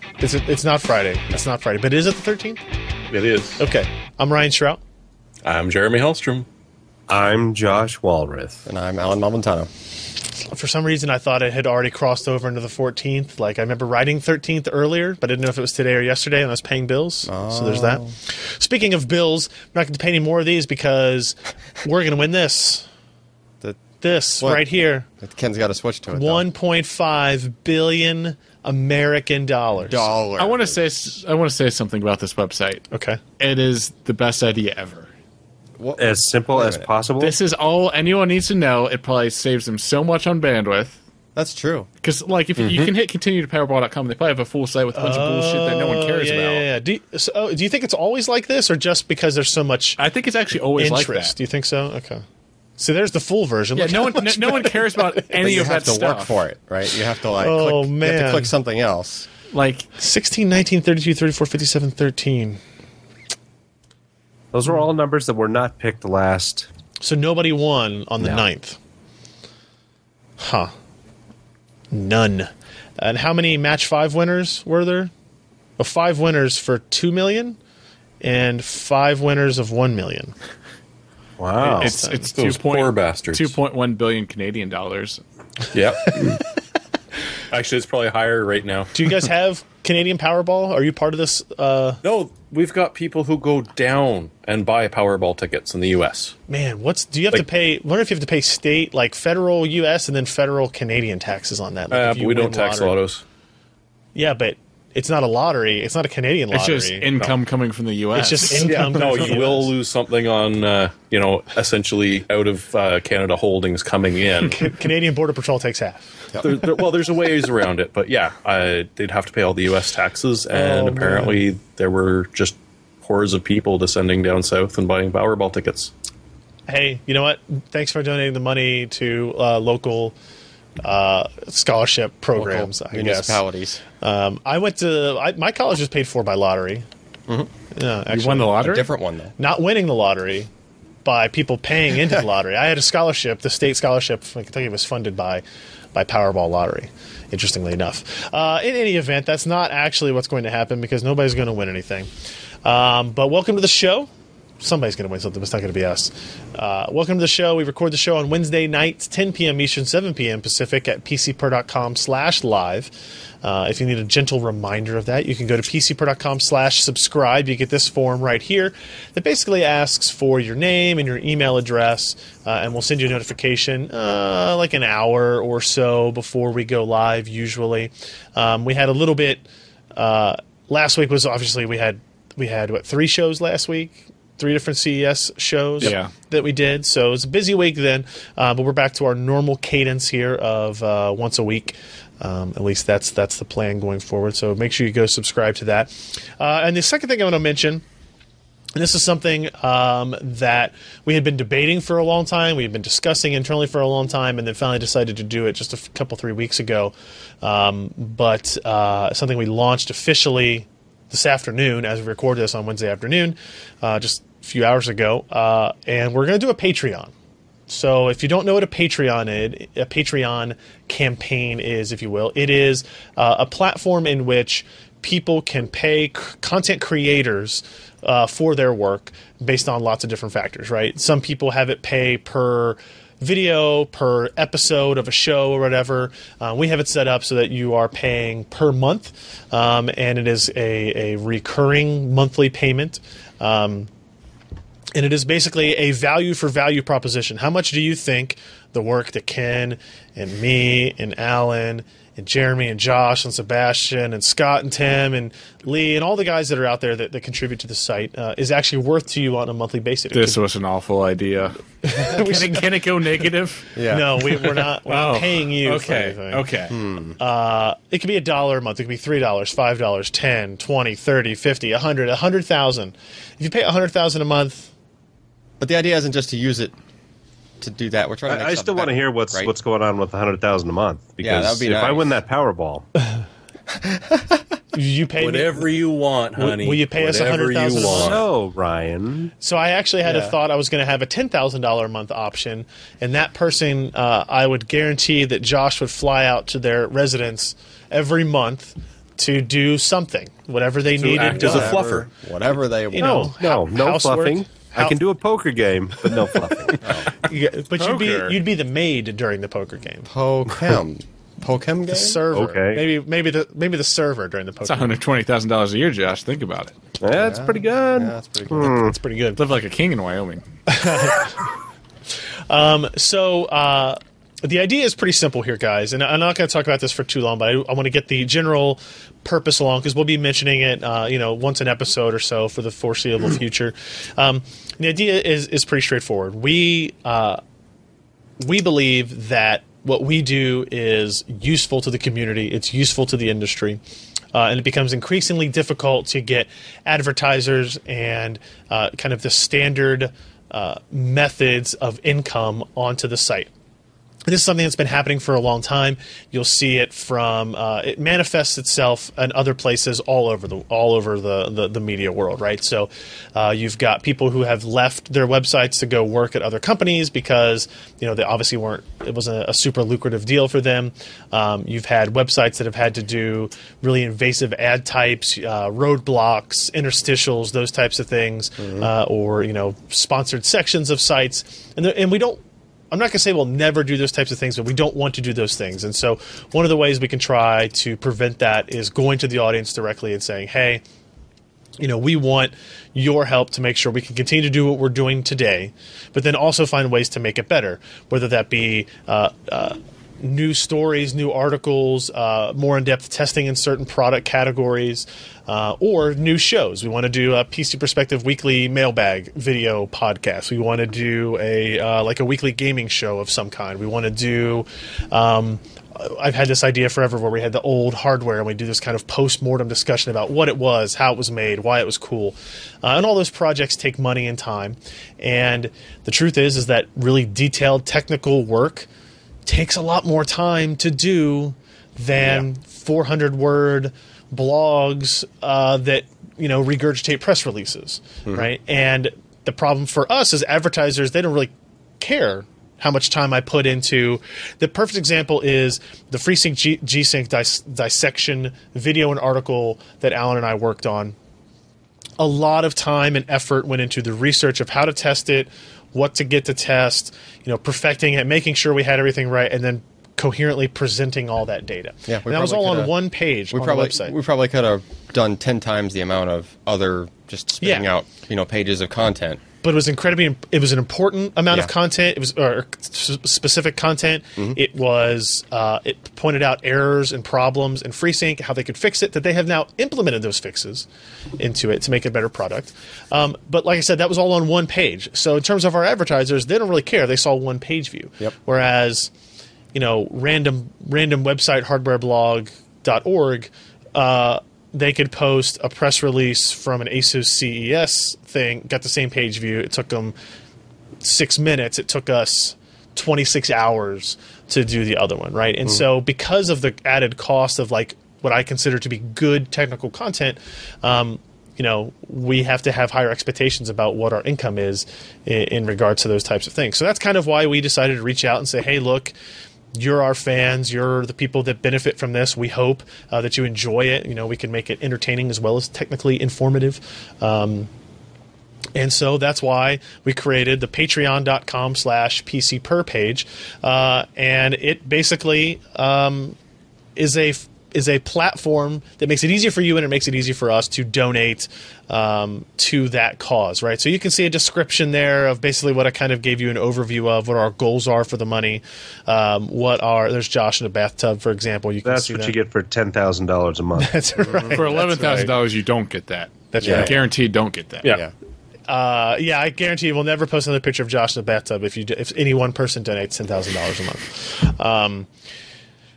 It's, it's not Friday. It's not Friday, but it is it the 13th? It is. Okay. I'm Ryan Shrout. I'm Jeremy Hellstrom. I'm Josh Walrath. And I'm Alan Malventano. For some reason, I thought it had already crossed over into the 14th. Like, I remember writing 13th earlier, but I didn't know if it was today or yesterday, and I was paying bills. So there's that. Speaking of bills, I'm not going to pay any more of these because we're going to win this. The, This What? right here. Ken's got to switch to it. though. 1.5 billion American dollars. dollar. I want to say s- I want to say something about this website. Okay. It is the best idea ever. As simple Wait a as minute. possible. This is all anyone needs to know. It probably saves them so much on bandwidth That's true. because, like, if you can hit continue to powerball.com, they probably have a full site with a bunch of bullshit that no one cares Oh, yeah, about. Yeah, yeah. Do you, so, oh, do you think it's always like this, or just because there's so much I think it's actually always interest? like that. Do you think so? Okay. So there's the full version. Yeah, Look no how one, no, much no one cares about But any you of have that to stuff. work for it, right? You have to like. Oh, click, You have man. to click something else. Like, 16, 19, 32, 34, 57, 13. Those were all numbers that were not picked last. So nobody won on the No. ninth. 9th. Huh. None. And how many match five winners were there? Well, five winners for 2 million and five winners of 1 million. Wow. it's it's two Those poor point bastards. two point one billion Canadian dollars. Yep. Actually, it's probably higher right now. Do you guys have Canadian Powerball? Are you part of this? Uh, No, we've got people who go down and buy Powerball tickets in the U.S. man, what's do you have to Like- pay? Wonder if you have to pay state, like federal U.S. and then federal Canadian taxes on that. Like Uh, if but you we win don't tax lottery. lottos. Yeah, but it's not a lottery. It's not a Canadian lottery. It's just income coming from the U.S. It's just income. No, coming from you the will US. lose something on, uh, you know, essentially out of uh, Canada Holdings coming in. Canadian Border Patrol takes half. there, there, well, there's a ways around it, but yeah, uh, they'd have to pay all the U.S. taxes, and man. apparently there were just hordes of people descending down south and buying Powerball tickets. Hey, you know what? Thanks for donating the money to uh, local uh, scholarship programs. Local I guess. municipalities. Um, I went to I, my college was paid for by lottery. Mm-hmm. Yeah, actually, you won the lottery. Different one though. not winning the lottery by people paying into the lottery. I had a scholarship. The state scholarship from Kentucky was funded by by Powerball lottery. Interestingly enough, uh, in any event, that's not actually what's going to happen because nobody's going to win anything. Um, but welcome to the show. Somebody's going to win something. but It's not going to be us. Uh, welcome to the show. We record the show on Wednesday nights, 10 p.m. Eastern, 7 p.m. Pacific at pcper.com slash live. Uh, if you need a gentle reminder of that, you can go to pcper.com slash subscribe. You get this form right here that basically asks for your name and your email address, uh, and we'll send you a notification uh, like an hour or so before we go live, usually. Um, we had a little bit uh, last week was obviously we had we had what three shows last week three different ces shows Yeah. that we did so it was a busy week then uh, but we're back to our normal cadence here of uh, once a week um, at least that's that's the plan going forward so make sure you go subscribe to that uh, and the second thing i want to mention and this is something um, that we had been debating for a long time. We had been discussing internally for a long time, and then finally decided to do it just a f- couple, three weeks ago. Um, but uh, something we launched officially this afternoon as we record this on Wednesday afternoon, uh, just a few hours ago. Uh, and we're going to do a Patreon. So if you don't know what a Patreon is, a Patreon campaign is, if you will, it is uh, a platform in which people can pay c- content creators uh, for their work based on lots of different factors. Right? Some people have it pay per video per episode of a show or whatever uh, we have it set up so that you are paying per month um, and it is a, a recurring monthly payment um, and it is basically a value for value proposition. How much do you think the work that Ken and me and Alan and Jeremy and Josh and Sebastian and Scott and Tim and Lee and all the guys that are out there that, that contribute to the site uh, is actually worth to you on a monthly basis? It This was an awful idea. could- we Can should- it, can it go negative? Yeah. No, we, we're not, we're not Oh, paying you. for Okay. anything. Hmm. Okay. it could be a dollar a month it could be three dollars five dollars ten twenty thirty fifty a hundred a hundred thousand if you pay a hundred thousand a month But the idea isn't just to use it to do that. We're trying to. I, Make I still something want to hear what's right? what's going on with 100000 a month because that'd be if I nice. win that Powerball, you pay me. Whatever you want, Will- honey. will you pay us Whatever you $100,000 a want. month? So Ryan, So I actually had Yeah. a thought I was going to have a ten thousand dollar a month option, and that person uh, I would guarantee that Josh would fly out to their residence every month to do something, whatever they needed. act as a done. fluffer. Whatever they want. You no, know, no, no housework. fluffing. I Hou- can do a poker game, but no fluffing. Yeah, Uh, but you'd Poker. be you'd be the maid during the poker game. Pokem. Pokem game? The server, Okay. maybe maybe the maybe the server during the It's poker. one hundred twenty thousand dollars a year, Josh. Think about it. Yeah, That's pretty good. Yeah, that's pretty good. That's pretty good. Live like a king in Wyoming. so uh, the idea is pretty simple here, guys, and I'm not going to talk about this for too long, but I, I want to get the general purpose along because we'll be mentioning it, uh, you know, once an episode or so for the foreseeable future. Um, the idea is is pretty straightforward. We uh, we believe that what we do is useful to the community. It's useful to the industry. Uh, and it becomes increasingly difficult to get advertisers and uh, kind of the standard uh, methods of income onto the site this is something that's been happening for a long time. You'll see it from uh, it manifests itself in other places all over the all over the the, the media world, right? So uh, you've got people who have left their websites to go work at other companies because you know they obviously weren't it wasn't a, super lucrative deal for them. Um, you've had websites that have had to do really invasive ad types, uh, roadblocks, interstitials, those types of things, uh, or you know sponsored sections of sites, and there, and we don't I'm not going to say we'll never do those types of things, but we don't want to do those things. And so, one of the ways we can try to prevent that is going to the audience directly and saying, hey, you know, we want your help to make sure we can continue to do what we're doing today, but then also find ways to make it better, whether that be uh, uh, new stories, new articles, uh, more in depth testing in certain product categories, uh, or new shows. We want to do a PC Perspective weekly mailbag video podcast. We want to do a uh, like a weekly gaming show of some kind. We want to do. Um, I've had this idea forever where we had the old hardware and we do this kind of post mortem discussion about what it was, how it was made, why it was cool. Uh, and all those projects take money and time. And the truth is, is that really detailed technical work takes a lot more time to do than 400 word blogs uh, that you know regurgitate press releases right and the problem for us is advertisers they don't really care how much time i put into the perfect example is the freesync G- g-sync dis- dissection video and article that alan and i worked on a lot of time and effort went into the research of how to test it, what to get to test, you know, perfecting it, making sure we had everything right, and then coherently presenting all that data. Yeah, we and that was probably all on coulda- one page We on probably the website. we probably could have done ten times the amount of other just spitting Yeah. out you know pages of content. but it was incredibly imp- it was an important amount of Yeah. Mm-hmm. content it was or s- specific content it was uh, it pointed out errors and problems in freesync how they could fix it that they have now implemented those fixes into it to make a better product um, but like i said that was all on one page so in terms of our advertisers they don't really care they saw one page view Yep. whereas you know random random website hardwareblog.org uh, they could post a press release from an asus ces thing got the same page view it took them six minutes it took us 26 hours to do the other one right and so because of the added cost of like what i consider to be good technical content um, you know we have to have higher expectations about what our income is in, in regards to those types of things so that's kind of why we decided to reach out and say hey look you're our fans. You're the people that benefit from this. We hope uh, that you enjoy it. You know, we can make it entertaining as well as technically informative. Um, and so that's why we created the patreon.com slash PC per page. Uh, and it basically um, is a is a platform that makes it easier for you and it makes it easier for us to donate um, to that cause, right? So you can see a description there of basically what I kind of gave you an overview of what our goals are for the money. Um, what are there's Josh in a bathtub, for example. You can That's see what that. you get for ten thousand dollars a month. Mm, That's right. For eleven thousand dollars, you don't get that. That's You right. Guaranteed, don't get that. Yeah. Yeah. Uh, yeah, I guarantee you, we'll never post another picture of Josh in a bathtub if you do, if any one person donates ten thousand dollars a month. Um,